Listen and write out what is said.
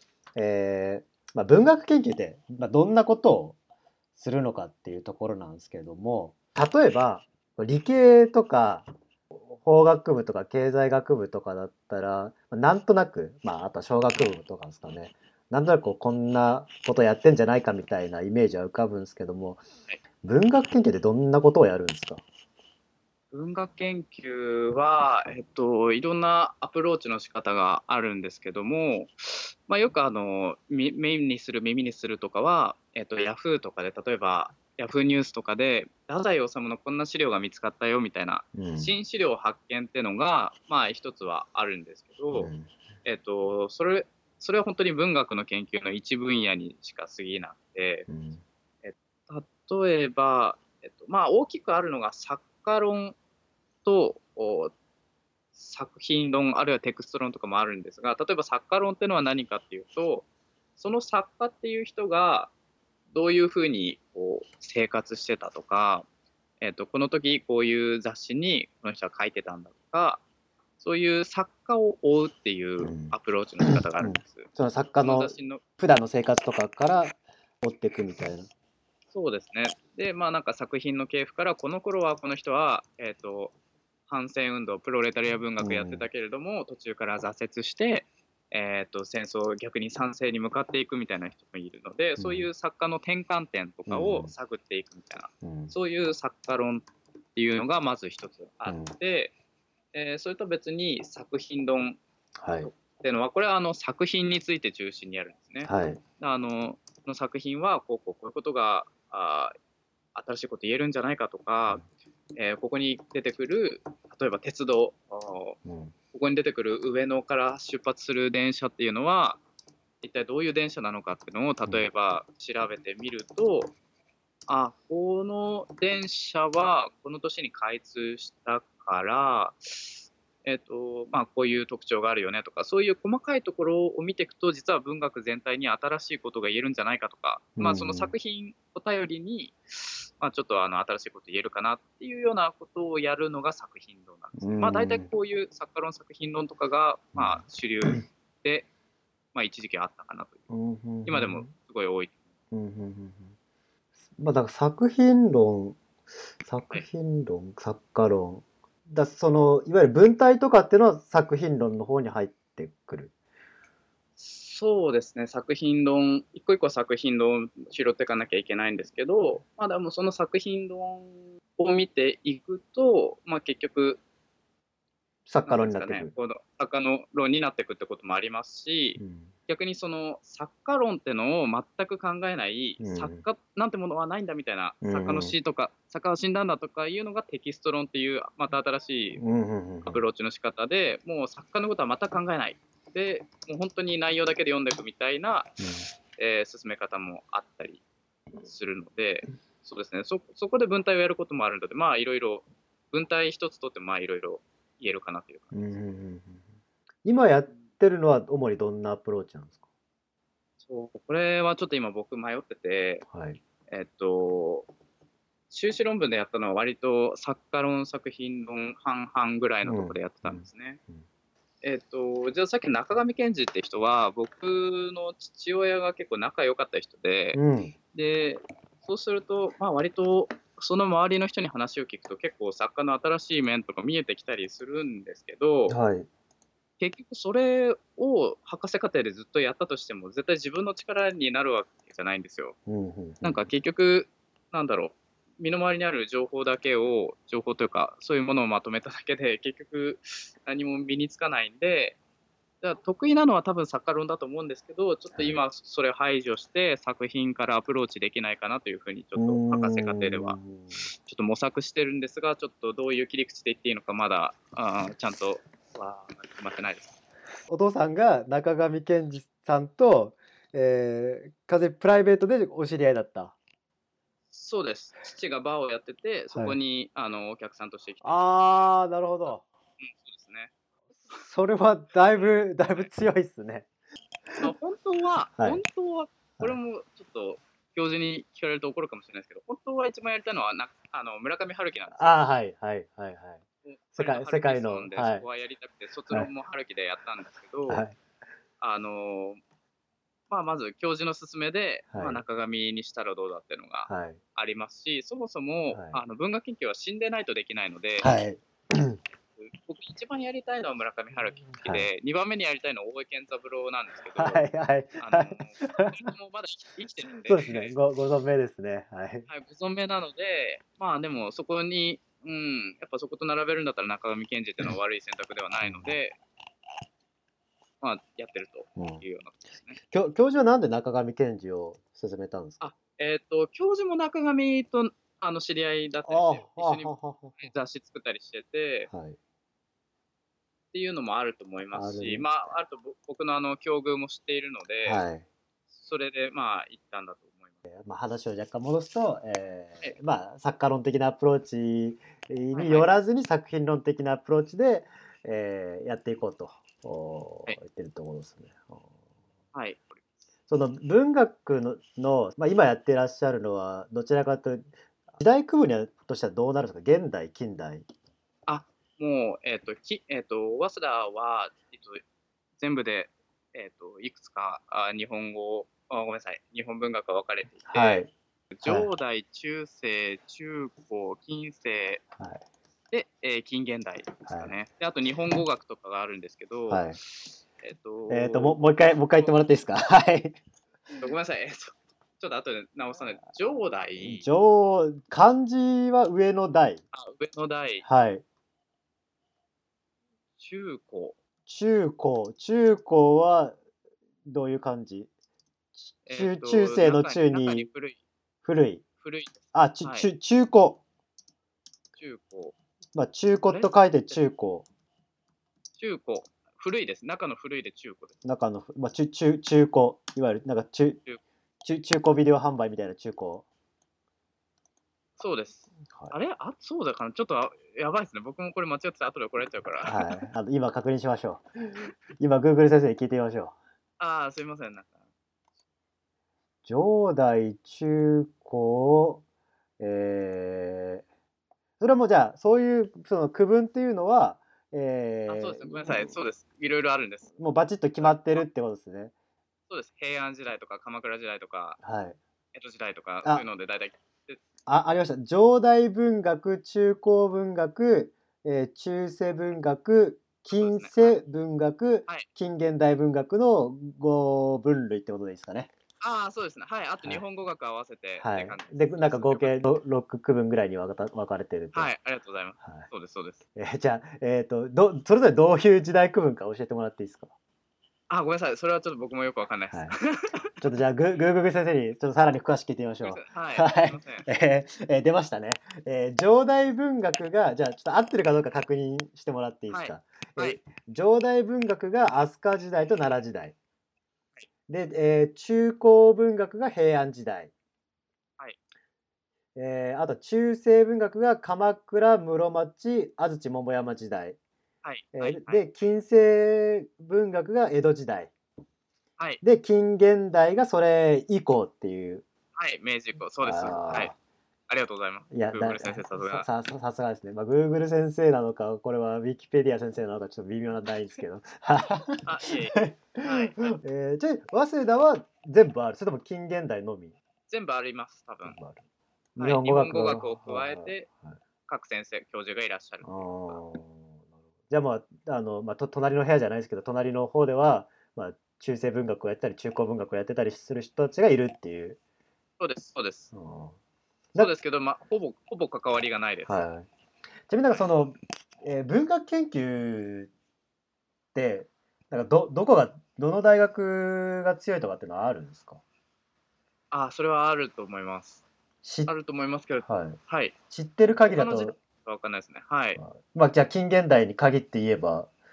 えーまあ、文学研究って、まあ、どんなことをするのかっていうところなんですけども、例えば、理系とか、法学部とか経済学部とかだったら、まあなんとなく、まあ、あとは小学部とかですかね、なんとなくこうこんなことやってんじゃないかみたいなイメージは浮かぶんですけども、文学研究ってどんなことをやるんですか文学研究は、えっと、いろんなアプローチの仕方があるんですけども、まあ、よくあのみ目にする耳にするとかは、えっと、ヤフーとかで例えばヤフーニュースとかで太宰治のこんな資料が見つかったよみたいなうん新資料発見ってのが、まあ、一つはあるんですけうど、んえっと、それそれは本当に文学の研究の一分野にしか過ぎなくて。うん例えば、えっとまあ、大きくあるのが作家論とお作品論あるいはテクスト論とかもあるんですが例えば作家論っていうのは何かっていうとその作家っていう人がどういうふうにこう生活してたとか、えっとこの時こういう雑誌にこの人は書いてたんだとかそういう作家を追うっていうアプローチの仕方があるんです。その作家そのの雑誌の普段の生活とかから追っていくみたいな。そうですね。で、まあなんか作品の系譜から、この頃はこの人は、えっ、と、反戦運動、プロレタリア文学やってたけれども、途中から挫折して、えっ、と、戦争、逆に賛成に向かっていくみたいな人もいるので、そういう作家の転換点とかを探っていくみたいな、うんそういう作家論っていうのがまず一つあって、えーそれと別に作品論はいっていうのは、これはあの作品について中心にやるんですね。はいあのこの作品はこうこうこういうことがあー新しいこと言えるんじゃないかとか、えーここに出てくる例えば鉄道あーこうんこに出てくる上野から出発する電車っていうのは一体どういう電車なのかっていうのを例えば調べてみると、あこの電車はこの年に開通したから、えっとまあ、こういう特徴があるよねとかそういう細かいところを見ていくと実は文学全体に新しいことが言えるんじゃないかとか、まうあ、んその作品を頼りに、まあ、ちょっとあの新しいこと言えるかなっていうようなことをやるのが作品論なんです、うんまあ、大体こういう作家論作品論とかが、まあ、主流で、まあ、一時期あったかなといううんうん今でもすごい多いうんうんうんうんまあだから作品論作品論作家論だそのいわゆる文体とかっていうのは作品論の方に入ってくる。そうですね作品論一個一個作品論を拾っていかなきゃいけないんですけどまあでもその作品論を見ていくと、まあ、結局作家論にななんっでてすくかる。ねこの作家の論になっていくってこともありますし逆にその作家論ってのを全く考えない、うん作家なんてものはないんだみたいな、うん作家の死とか作家は死んだんだとかいうのがテキスト論っていうまた新しいうんうんうんうんアプローチの仕方でもう作家のことは全く考えないでもう本当に内容だけで読んでいくみたいな、えー進め方もあったりするのでそうですねそそこで文体をやることもあるのでまあいろいろ文体一つとってもまあいろいろ言えるかなというかうんうんうんうん今やってるのは主にどんなアプローチなんですそうこれはちょっと今僕迷っててかはい。えっと修士論文でやったのは割と作家論作品論半々ぐらいのところでやってたんですね。うんうんえっとじゃあさっき中上健二って人は僕の父親が結構仲良かった人で、うんでそうすると、まあ、割とその周りの人に話を聞くと結構作家の新しい面とか見えてきたりするんですけど、はい。結局それを博士課程でずっとやったとしても絶対自分の力になるわけじゃないんですよ。うんうんうんなんか結局、なんだろう、身の回りにある情報だけを、情報というか、そういうものをまとめただけで、結局、何も身につかないんで、だから得意なのは多分作家論だと思うんですけど、ちょっと今、それを排除して、作品からアプローチできないかなというふうに、ちょっと博士課程では、ちょっと模索してるんですが、ちょっとどういう切り口で言っていいのか、まだ、あーちゃんとは決まってないです。お父さんが中上健二さんと、えー、風プライベートでお知り合いだったそうです。父がバーをやってて、そこに、あのお客さんとして来て、そうあーなるほどですね。それはだい ぶだいぶ強いっすねまあ本当は、はい本当は、これもちょっと教授に聞かれると怒るかもしれないですけど、本当は一番やりたいのはなあの村上春樹なんですよああ、はい、はい、はい、はい。世界世界の彼春樹さんではいそこはやりたくて、卒論も春樹でやったんですけど、はいあのまあ、まず教授の勧めで、はいまあ、中上にしたらどうだっていうのがはい。ありますし、そもそも、はいあの文学研究は死んでないとできないので、はい。僕一番やりたいのは村上春樹で、は2番目にやりたいのは大江健三郎なんですけど、はい、はい。あのこれもまだ生きてるんで、そうですね。ご、ご存命ですね。はい。はい、ご存命なので、まあでもそこに、うん、やっぱそこと並べるんだったら中上健治っていうのは悪い選択ではないので、まあやってるうんというようなことですね。教教授はなんで中上健治を勧めたんですかえっ、と、教授も中上とあの知り合いだったりして、あ一緒に雑誌作ったりしてて、あはい。っていうのもあると思いますあし、るまあ、あとぼ僕のあの境遇も知っているので、はい。それでまあ行ったんだと思います。まあ、話を若干戻すと、ええーまあ、作家論的なアプローチによらずに作品論的なアプローチで、えーやっていこうとおーはい言ってるところですね。おーはい。その文学のの、まあ、今やってらっしゃるのはどちらかというと時代区分にはとしてはどうなるんですか現代近代もう、えっ、と、きえっ、と、早稲田は、えっと、全部で、えっ、と、いくつか、あ日本語、あごめんなさい、日本文学が分かれていて、はい、上代、中世、中高、近世、はいで、えー近現代ですかね、で。あと日本語学とかがあるんですけど、はい、えっ、と、えっ、ともうもう一回もう一回言ってもらっていいですか はいごめんなさい、えっ、と、ちょっと後で直さない。上代、上漢字は上の代あ上の代、はい中高、中高中高はどういう漢字え中っと中世の中中中に古い、古い古いです、あち、はい中中古中高。まあ中古と書いて中古中古、古いです。中の古いで中古です。中の、まあ、中中中古いわゆるなんか中中中中古ビデオ販売みたいな中古そうです。あはれあ、そうだかなちょっとあやばいですね。僕もこれ間違ってたら後で怒られちゃうから。い、はい、あの今確認しましょう今 Google 先生に聞いてみましょうああ、すいません。なんか上代中高えー、それはもうじゃあそういうその区分っていうのはえーあそうですね。ごめんなさい。そうです。いろいろあるんです。もうバチッと決まってるってことですねそうです。平安時代とか鎌倉時代とかはい江戸時代とかあそういうので大体。あありました上代文学中高文学、えー中世文学近世文学、はい近現代文学の5分類ってことでいいですかねああ、そうですね。はい。あとはい日本語学合わせて、はいって感じでなんか合。よ計6区分ぐらいに分かた分かれてるたとはい。ありがとうございます。はいそうです、そうです。えーじゃあ、えっ、と、ど、それぞれどういう時代区分か教えてもらっていいですか。あーごめんなさい。それはちょっと僕もよくわかんないです。はい。 ちょっとじゃあ、グーグーグー先生に、ちょっとさらに詳しく聞いてみましごょうめ。んなさいははいい。すいません。えーえー出ましたね。えー上代文学が、じゃあ、ちょっと合ってるかどうか確認してもらっていいですか。はいはいえー上代文学が飛鳥時代と奈良時代。で、えー中高文学が平安時代。はい。えーあと中世文学が鎌倉室町安土桃山時代、はい。えーはい。はいで近世文学が江戸時代、はいで近現代がそれ以降っていうはい。明治以降。そうです。あーはい。ありがとうございます。いや Google 先生さすがさささすがですね、まあ、Google 先生なのかこれは Wikipedia 先生なのかちょっと微妙なんですけどあ、いえいえ。 はいはいえー、じゃあ早稲田は全部あるそれとも近現代のみ全部あります、多分全。部ある、はい、日本語は学を加えてはい、各先生、教授がいらっしゃるあ。ーなるほどじゃあまああの、まあ、と隣の部屋じゃないですけど隣の方では、まあ、中世文学をやったり中高文学をやってたりする人たちがいるっていう。そうです、そうです。うんだそうですけど、まあ、ほぼ、ほぼ関わりがないです。はい、ちなみになんかその、えー文学研究ってなんかどどこがどの大学が強いとかっていうのはあるんですかあ、それはあると思います。知,、あはると思いますけど、い、はい。知ってる限りだ他のと、わかんないですね。はい。まあ、じゃあ近現代に限って言えば、